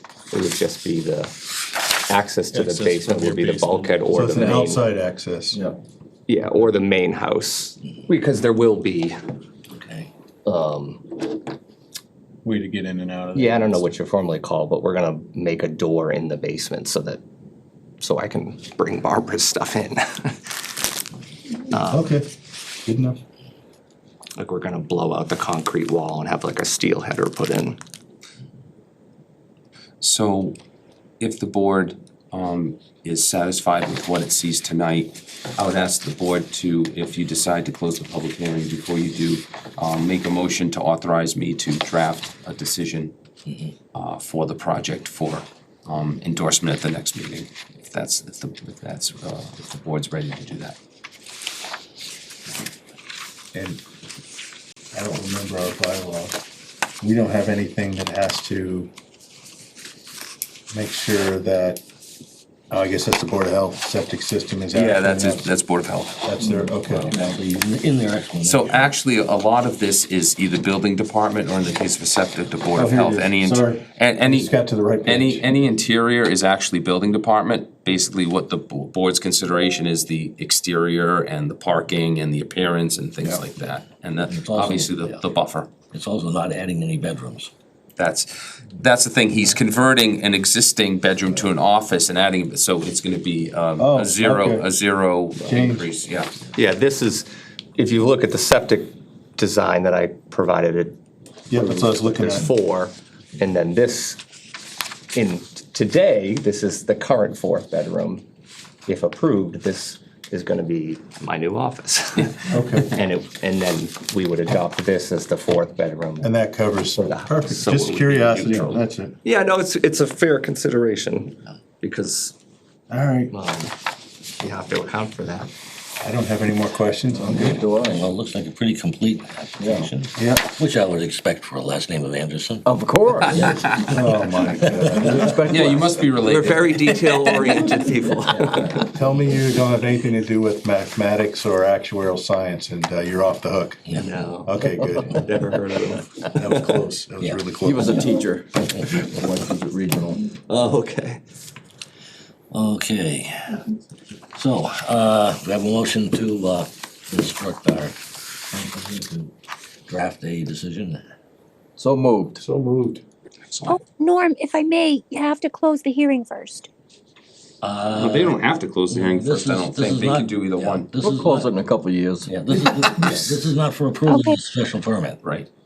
It would just be the access to the Access from basement your would be the basement. bulkhead So or it's the an main. outside access. Yeah. Yeah, or the main house, because there will be, Okay. Way to get in and out of there. yeah, I don't know what you formally call, but we're gonna make a door in the basement so that, so I can bring Barbara's stuff in. Okay, good enough. Like, we're gonna blow out the concrete wall and have like a steel header put in. So if the board um is satisfied with what it sees tonight, I would ask the board to, if you decide to close the public hearing before you do, um make a motion to authorize me to draft a decision uh for the project for um endorsement at the next meeting, if that's, if the, if that's, uh if the board's ready to do that. And I don't remember our bylaw. We don't have anything that has to make sure that, oh, I guess that's the Board of Health, septic system is. Yeah, that's active. it, that's Board of Health. That's their, okay. In their explanation. So actually, a lot of this is either building department or in the case of a septic, the board Oh, of here it health, is. any. int- Sorry. And any, Just got to the right any, page. any interior is actually building department. Basically, what the bo- board's consideration is the exterior and the parking and the appearance and Yeah. things like that. And that, also- obviously, the, yeah. the buffer. It's also not adding any bedrooms. That's, that's the thing, he's converting an existing bedroom to an office and adding, so it's gonna be um, Oh, a zero, okay. a zero Change. increase, yeah. Yeah, this is, if you look at the septic design that I provided, it Yeah, that's what I was looking There's at. four, and then this, in, today, this is the current fourth bedroom. If approved, this is gonna be my new office. Okay. And it, and then we would adopt this as the fourth And bedroom. that covers, that. perfect, So it would just be curiosity, neutral. that's it. Yeah, no, it's, it's a fair consideration, because, All right, um, you have to account for that. I don't have any more questions, I'm good. Well, it looks like a pretty complete application. Yeah. Which I would expect for a last name of Anderson. Of course. Oh, my God. Yeah, you must be related. We're very detail-oriented people. Tell me you don't have anything to do with mathematics or actuarial science and uh, you're off the hook. No, Okay, good. never heard of them. That was close. That was Yeah. really He was close. a teacher. My wife was at regional. Oh, okay. Okay. So, uh, we have a motion to, uh, instruct our company to draft a decision. So moved. So moved. Oh, Norm, if I may, you have to close the hearing first. Well, they don't have to close the hearing Uh, This first, I is- don't this think, is they can not- do either yeah, one, This We'll is close it not, in a couple of years. yeah, this is, yeah, this is not for approval, Okay. it's a special permit. right?